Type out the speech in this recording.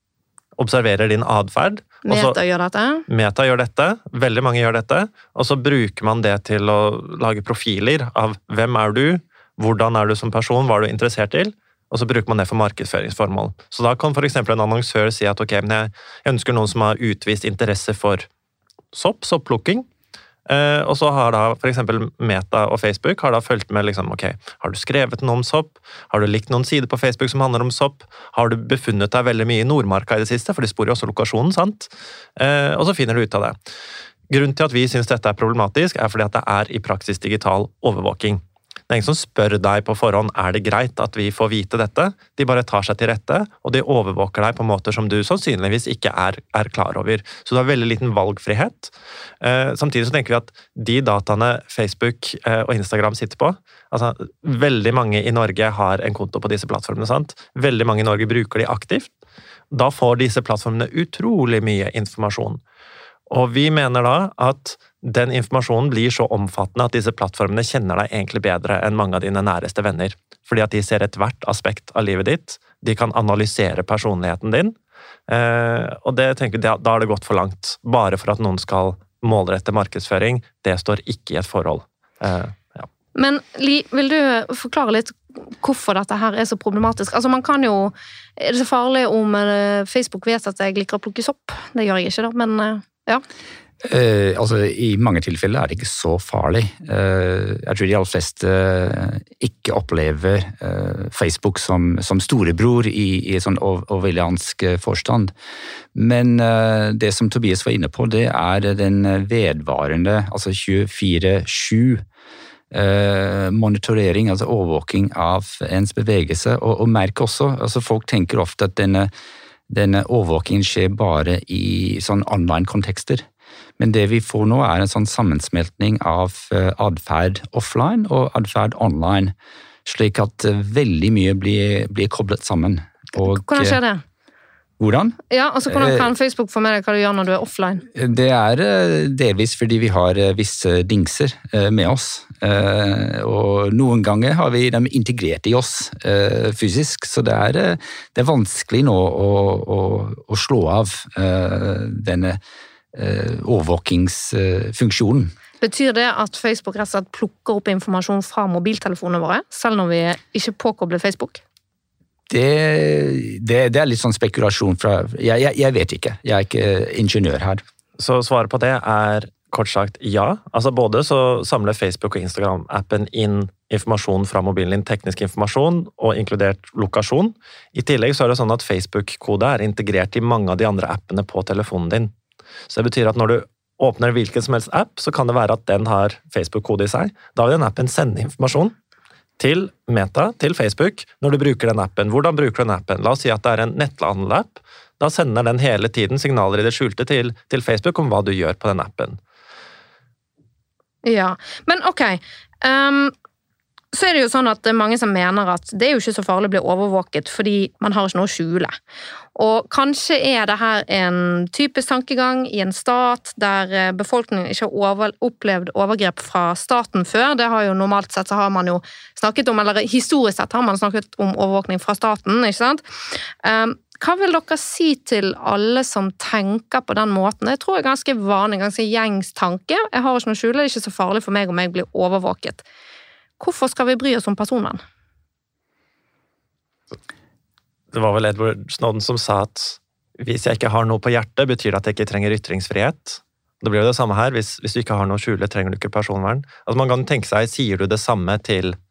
observerer din atferd. Meta gjør dette? Meta gjør dette. Veldig mange gjør dette. Og så bruker man det til å lage profiler av hvem er du, hvordan er du som person, hva er du interessert til? og så bruker man det for markedsføringsformål. Så da kan f.eks. en annonsør si at ok, men jeg ønsker noen som har utvist interesse for sopp, sopplukking. Eh, og så har da f.eks. Meta og Facebook har da fulgt med liksom, ok, har du skrevet noe om sopp, har du likt noen sider på Facebook som handler om sopp, har du befunnet deg veldig mye i Nordmarka i det siste, for de sporer jo også lokasjonen, sant? Uh, og så finner du ut av det. Grunnen til at vi syns dette er problematisk, er fordi at det er i praksis digital overvåking. Det er ingen som spør deg på forhånd er det greit at vi får vite dette. De bare tar seg til rette, og de overvåker deg på måter som du sannsynligvis ikke er, er klar over. Så du har veldig liten valgfrihet. Eh, samtidig så tenker vi at de dataene Facebook eh, og Instagram sitter på altså Veldig mange i Norge har en konto på disse plattformene. sant? Veldig mange i Norge bruker de aktivt. Da får disse plattformene utrolig mye informasjon. Og vi mener da at den informasjonen blir så omfattende at disse plattformene kjenner deg egentlig bedre enn mange av dine næreste venner. Fordi at de ser ethvert aspekt av livet ditt. De kan analysere personligheten din. Eh, og det tenker da har det gått for langt. Bare for at noen skal målrette markedsføring. Det står ikke i et forhold. Eh, ja. Men Li, vil du forklare litt hvorfor dette her er så problematisk? Altså, man kan jo Er det så farlig om eh, Facebook vet at jeg liker å plukke sopp? Det gjør jeg ikke, da, men ja. Eh, altså, I mange tilfeller er det ikke så farlig. Eh, jeg tror de aller fleste eh, ikke opplever eh, Facebook som, som storebror i, i sånn orwelliansk eh, forstand. Men eh, det som Tobias var inne på, det er den vedvarende, altså 24-7 monitorering, altså overvåking av ens bevegelse. Og, og merk også, altså folk tenker ofte at denne, denne overvåkingen skjer bare i sånn online-kontekster. Men det vi får nå, er en sånn sammensmeltning av eh, atferd offline og atferd online. Slik at eh, veldig mye blir, blir koblet sammen. Og, Hvordan skjer det? Hvordan? Ja, altså Hvordan Eh, kan Facebook få med deg hva du gjør når du er offline? Det er eh, delvis fordi vi har eh, visse dingser eh, med oss. Eh, Og noen ganger har vi dem integrert i oss eh, fysisk, så det er, eh, det er vanskelig nå å, å, å slå av eh, denne eh, overvåkingsfunksjonen. Betyr det at Facebook rett og slett plukker opp informasjon fra mobiltelefonene våre, selv når vi ikke påkobler Facebook? Det, det, det er litt sånn spekulasjon fra jeg, jeg, jeg vet ikke, jeg er ikke ingeniør her. Så svaret på det er kort sagt ja. Altså Både så samler Facebook og Instagram-appen inn informasjon fra mobilen din, teknisk informasjon, og inkludert lokasjon. I tillegg så er det sånn at Facebook-kode er integrert i mange av de andre appene på telefonen din. Så det betyr at når du åpner hvilken som helst app, så kan det være at den har Facebook-kode i seg. Da vil den appen sende informasjon til Meta, til Facebook, når du bruker den appen. Hvordan bruker du den appen? La oss si at det er en netthandelapp. Da sender den hele tiden signaler i det skjulte til, til Facebook om hva du gjør på den appen. Ja, men ok. ehm, så er det jo sånn at det er mange som mener at det er jo ikke så farlig å bli overvåket, fordi man har ikke noe å skjule. Og kanskje er det her en typisk tankegang i en stat der eh, befolkningen ikke har over, opplevd overgrep fra staten før. Det har jo normalt sett så har man jo snakket om, eller historisk sett har man snakket om overvåkning fra staten, ikke sant? Um, hva vil dere si til alle som tenker på den måten? Jeg tror det er ganske vanlig, ganske gjengs tanke. Jeg har ikke noe skjule, det er ikke så farlig for meg om jeg blir overvåket. Hvorfor skal vi bry oss om personvern? Det var vel Edward Snowden som sa at hvis jeg ikke har noe på hjertet, betyr det at jeg ikke trenger ytringsfrihet. Det blir jo det samme her. Hvis, hvis du ikke har noe å skjule, trenger du ikke personvern. Altså Man kan tenke seg, Sier du det samme til